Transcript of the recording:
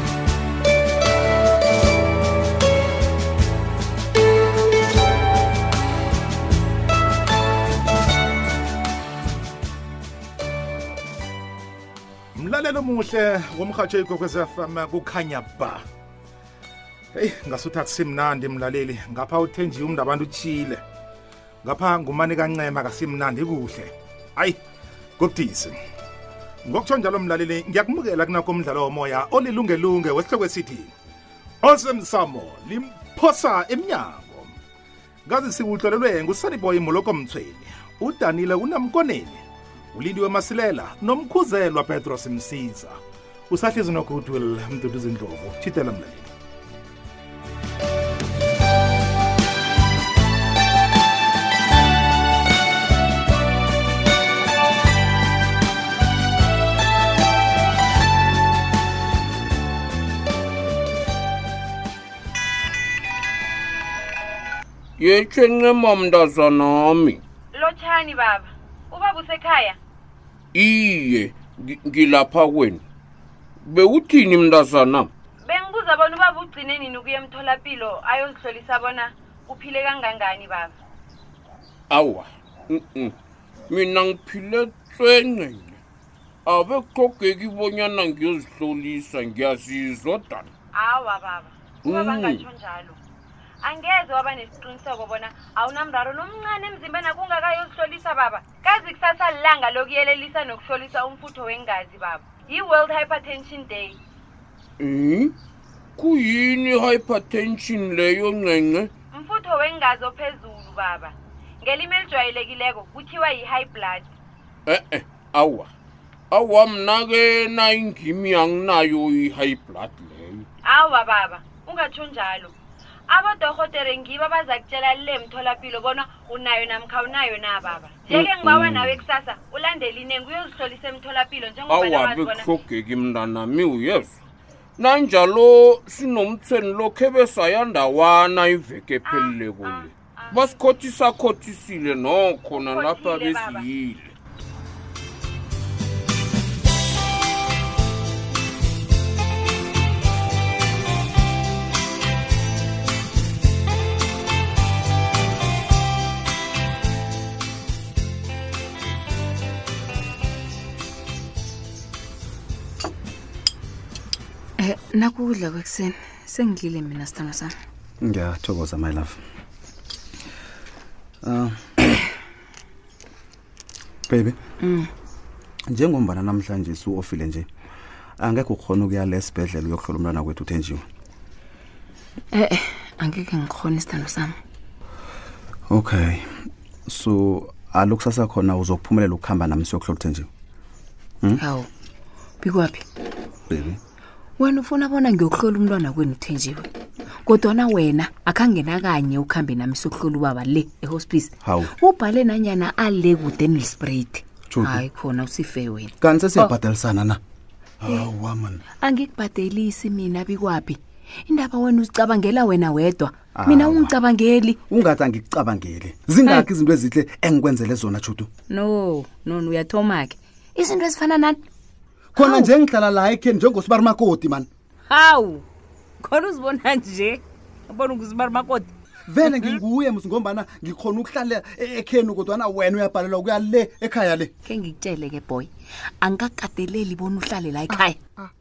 mlalelo muhle womhatsho igogwez fm kukhanya ba heyi ngasuthi akusimnandi mlaleli ngapha uthenjiwe umntu abantu utshile ngapha ngumani kancema kasimnandi kuhle hayi kubudisi ngokutsho njalo mlaleli ngiyakumukela kunakho umdlalo womoya olilungelunge wesihloko esithi osemsamo limphosa emnyango kazi siwuhlolelwe ngusaniboy moloko mthweni udanile unamkoneni ulindiwe masilela nomkhuzelwa petros msiza usahlezi nogoodwill mduduzi ndlovu tshitela mlaleli yechincima mntazanami lotshani baba ubaba usekhaya iye ngi- ngilapha kwenu bewuthini mntazanam bengibuza bona ubaba ugcine nini ukuya emtholapilo ayozihlolisa bona uphile kangangani baba awa mm-mm. mina ngiphile tswencenye abe kuxogeki bonyana ngiyozihlolisa ngiyazizwa dana awa baba Mm. ubaba angatsho njalo angeze waba nesiqiniseko bona awunamraro nomncane emzimbeni akungakayozihlolisa baba kazi kusasa lilanga lokuyelelisa nokuhlolisa umfutho wengazi baba yi-world hypertension day um kuyini i-hypertension leyo ncence mfutho wengazi ophezulu baba ngelimi elijwayelekileko kuthiwa yi-high blood e-e awa awa mna-ke nayingimi anginayo i-high blood leyo awa baba ungatsho njalo abodorhotere ngibo abaza kutshela le mtholapilo bona unayo namkha unayo na baba njeke Mm-mm. ngibawa nawe kusasa ulandele inengi uyozihlolisa emtholapilo njengobana awa wazi bona bekuhlogeki mntanami uyezwa nanjalo sinomthweni lokhe besayandawana iveke ephelileko ah, le ah. basikhothisakhotisile nokhona lapha Ukhothile baba. beziyile Eh, nakudla kwekuseni sengidlile mina sithando sami ngiyathokoza my love um baby njengombana namhlanje su-ofile nje angekho ukhona ukuya le sibhedlela uyokuhlola umntwana kwethu uthenjiwe e-e angeke ngikhona isithando sami okay so alukusasa khona uzokuphumelela ukuhamba nami siyokuhlola uthenjiwe hawu bikwaphi baby wena ufuna bona ngiyokuhlola umntwana kwenu uthenjiwe kodwana wena akhangena kanye ukuhambe nami sokuhlola ubaba le ehospice Hawu. ubhale nanyana ale kude nelisprat Tshuti. hayi khona usife wena kanti sesiyabhadalisana na hawa mani angikubhadelisi mina bikwaphi indaba wena uzicabangela wena wedwa mina Awa. ungicabangeli ungathi angikucabangeli zingakho izinto ezihle engikwenzele zona judu no non uyathoma ke izinto ezifana nani khona nje ngihlala la ekheni njengosibar makoti mani hawu khona uzibona nje abona ukuzibar makoti vele Mhm. nginguye msi ngombana ngikhona ukuhlala e- ekheni kodwana wena uyabhalelwa kuya le ekhaya le khe ngikutshele ke boy angikakateleli bona uhlale la ekhaya ah.